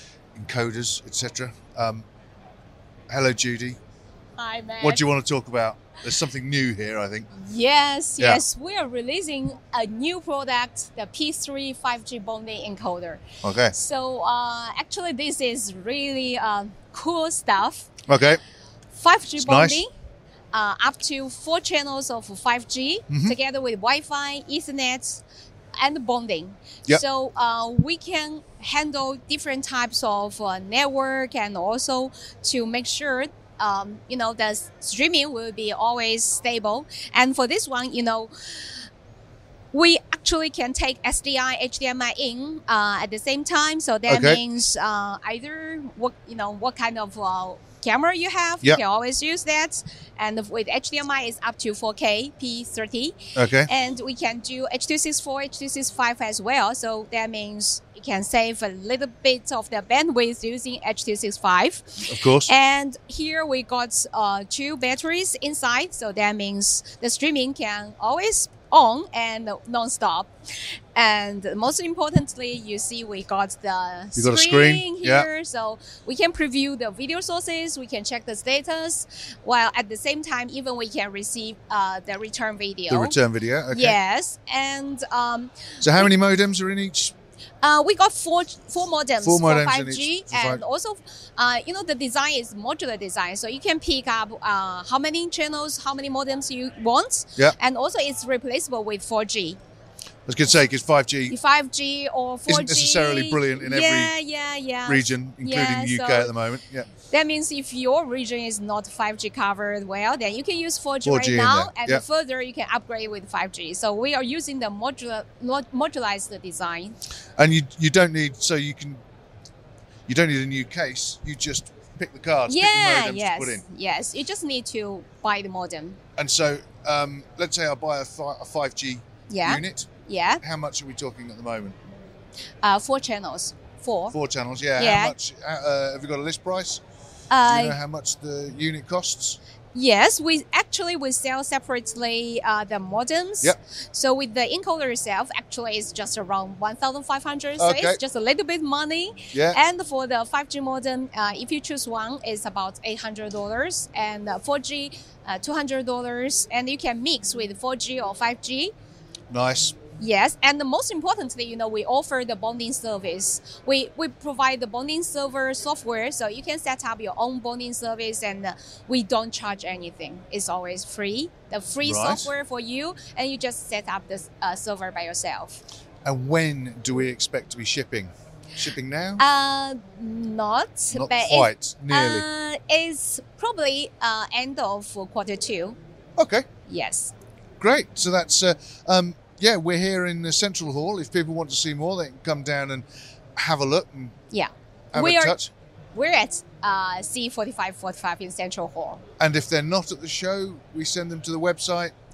encoders, etc. Um, hello, Judy. Hi, man. What do you want to talk about? There's something new here, I think. Yes, Yeah. yes, we are releasing a new product, the P3 5G bonding encoder. Okay. So uh, actually, this is really uh, cool stuff. Okay. It's 5G nice. bonding, uh, up to four channels of 5G Mhm. together with Wi-Fi, Ethernet, and bonding. Yep. So uh, we can handle different types of uh, network and also to make sure. Um, you know the streaming will be always stable, and for this one, you know, we actually can take SDI HDMI in uh, at the same time. So that Okay. means uh, either what you know what kind of uh, camera you have, Yeah. you can always use that. And with HDMI, it's up to 4K P30, Okay. and we can do H.264, H.265 as well. So that means you can save a little bit of the bandwidth using H.265. Of course. And here we got uh, two batteries inside, so that means the streaming can always on and non-stop. And most importantly, you see we got the You screen, got a screen, yeah. here, so we can preview the video sources, we can check the status, while at the same time, even we can receive uh, the return video. The return video. Okay. Yes, and um, So, how many modems are in each? uh, we got four four modems, Four modems in for 5G, each- for and five- also, uh, you know, the design is modular design, so you can pick up uh, how many channels, how many modems you want, Yeah. and also it's replaceable with 4G, I was going to say, because 5G 5G or 4G. isn't necessarily brilliant in every yeah, yeah, yeah. region, including Yeah, the UK so- at the moment. Yeah. That means if your region is not 5G covered well, then you can use 4G, 4G right in now, there, and yeah. further you can upgrade with 5G. So we are using the modular, mod- modularized design. And you you don't need so you can you don't need a new case. You just pick the cards, yeah, pick the modems yes, to put in. yes. You just need to buy the modem. And so, um, let's say I buy a five G Yeah, unit. yeah. How much are we talking at the moment? Uh, four channels. Four. Four channels. Yeah. Yeah. How much? Uh, uh, have you got a list price? Do you know Uh, how much the unit costs? yes, we actually we sell separately uh, the modems. Yep. So with the encoder itself, actually it's just around one thousand five hundred. So Okay. it's just a little bit money. Yeah. And for the five G modem, uh, if you choose one, it's about eight hundred dollars, and four G. Uh, $200 and you can mix with 4G or 5G. nice. Yes, and the most importantly, you know, we offer the bonding service. We we provide the bonding server software, so you can set up your own bonding service, and uh, we don't charge anything. It's always free, the free Right. software for you, and you just set up the uh, server by yourself. And when do we expect to be shipping? Shipping now? Uh, not, Not but It's, quite. Nearly. uh, it's probably uh, end of quarter two. okay. Yes. Great. So that's uh, um, yeah. We're here in the Central Hall. If people want to see more, they can come down and have a look and Yeah. have We a are- touch. We're at uh, C4545 in Central Hall. And if they're not at the show, we send them to the website.